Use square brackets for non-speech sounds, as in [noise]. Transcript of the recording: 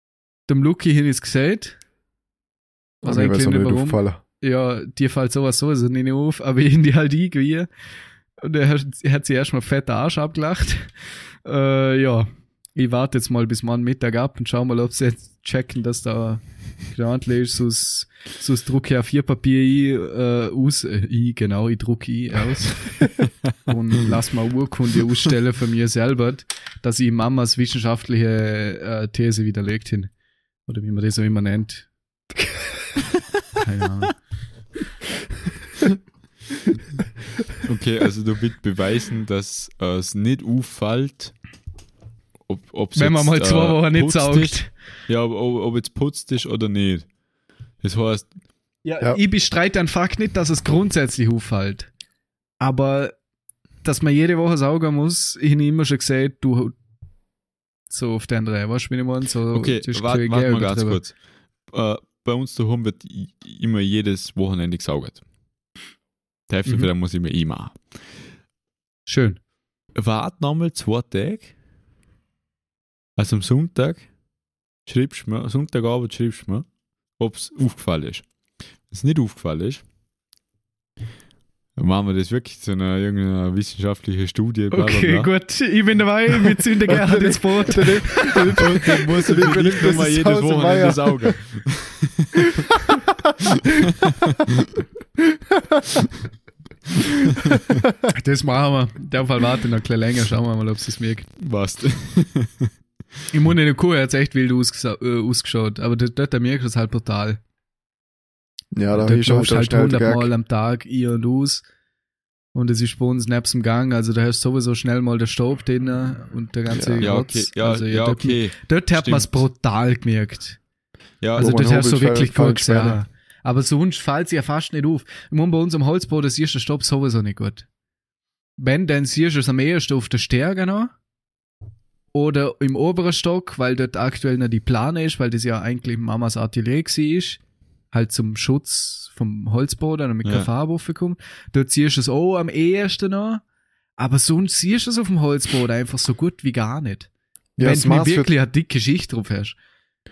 Dem Lucky hin ist gesagt. Was eigentlich nicht warum. aufgefallen. Ja, dir fällt sowas sowieso nicht auf, aber ich die halt irgendwie. Und er hat, er hat sich erstmal fett den Arsch abgelacht. Äh, ja, ich warte jetzt mal bis morgen Mittag ab und schau mal, ob sie jetzt checken, dass da ist, sonst, sonst drucke ich auf vier Papier ein, äh, aus, äh, ich, genau, ich drucke ich aus [laughs] und lass mal eine Urkunde ausstellen für mir selber, dass ich Mamas wissenschaftliche äh, These widerlegt hin. Oder wie man das so immer nennt. Keine Ahnung. Okay, also du willst beweisen, dass äh, es nicht auffällt, ob, ob's Wenn man jetzt, mal zwei äh, Wochen nicht saugt. Ja, ob, ob, ob jetzt putzt ist oder nicht. Das heißt, Ja, Ja. ich bestreite den Fakt nicht, dass es grundsätzlich auffällt. Aber dass man jede Woche saugen muss, ich habe immer schon gesagt, du so auf den drei, weißt du, wie ich meine? So, Okay, das ist warte wart mal ganz kurz. Äh, bei uns daheim wird immer jedes Wochenende gesaugt. Die Hälfte Mhm. muss ich mir eh machen. Schön. Wart nochmal zwei Tage. Also am Sonntag schreibst du mir, Sonntagabend schreibst du mir, ob es aufgefallen ist. Wenn es nicht aufgefallen ist, dann machen wir das wirklich zu einer irgendeiner wissenschaftlichen Studie. Bla, Okay, bla. gut. Ich bin dabei, wir zünden [laughs] gerne ins Boot. Und dann muss ich Dann vielleicht das nochmal ist jedes Wochenende saugen. Das machen wir. In dem Fall warte ich noch ein bisschen länger, schauen wir mal, ob es merkt. Was? Im Munde in der Kuh hat es echt wild ausgesa- äh, ausgeschaut, aber dort, dort merkst du es halt brutal. Ja, da ist du halt schnell 100 Gag. Mal am Tag ihr und aus. Und es ist bei uns nebst dem Gang, also da hast du sowieso schnell mal der Staub drin und der ganze Ja, Rotz. okay. Ja, also, ja, dort, okay. Dort hat man es brutal gemerkt. Ja, Also das hast du wirklich gesehen. Späne. Aber sonst fällt sie ja fast nicht auf. Ich meine, bei uns am Holzboden siehst du den Stopp sowieso nicht gut. Wenn, dann siehst du es am ehesten auf der Stärke noch. Oder im oberen Stock, weil dort aktuell noch die Plane ist, weil das ja eigentlich Mamas Atelier war. Halt zum Schutz vom Holzboden, damit keine Ja. Farbe raufkommt. Dort siehst du es auch am ehesten noch. Aber sonst siehst du es auf dem Holzboden einfach so gut wie gar nicht. Ja, Wenn du wirklich eine dicke Schicht drauf hast.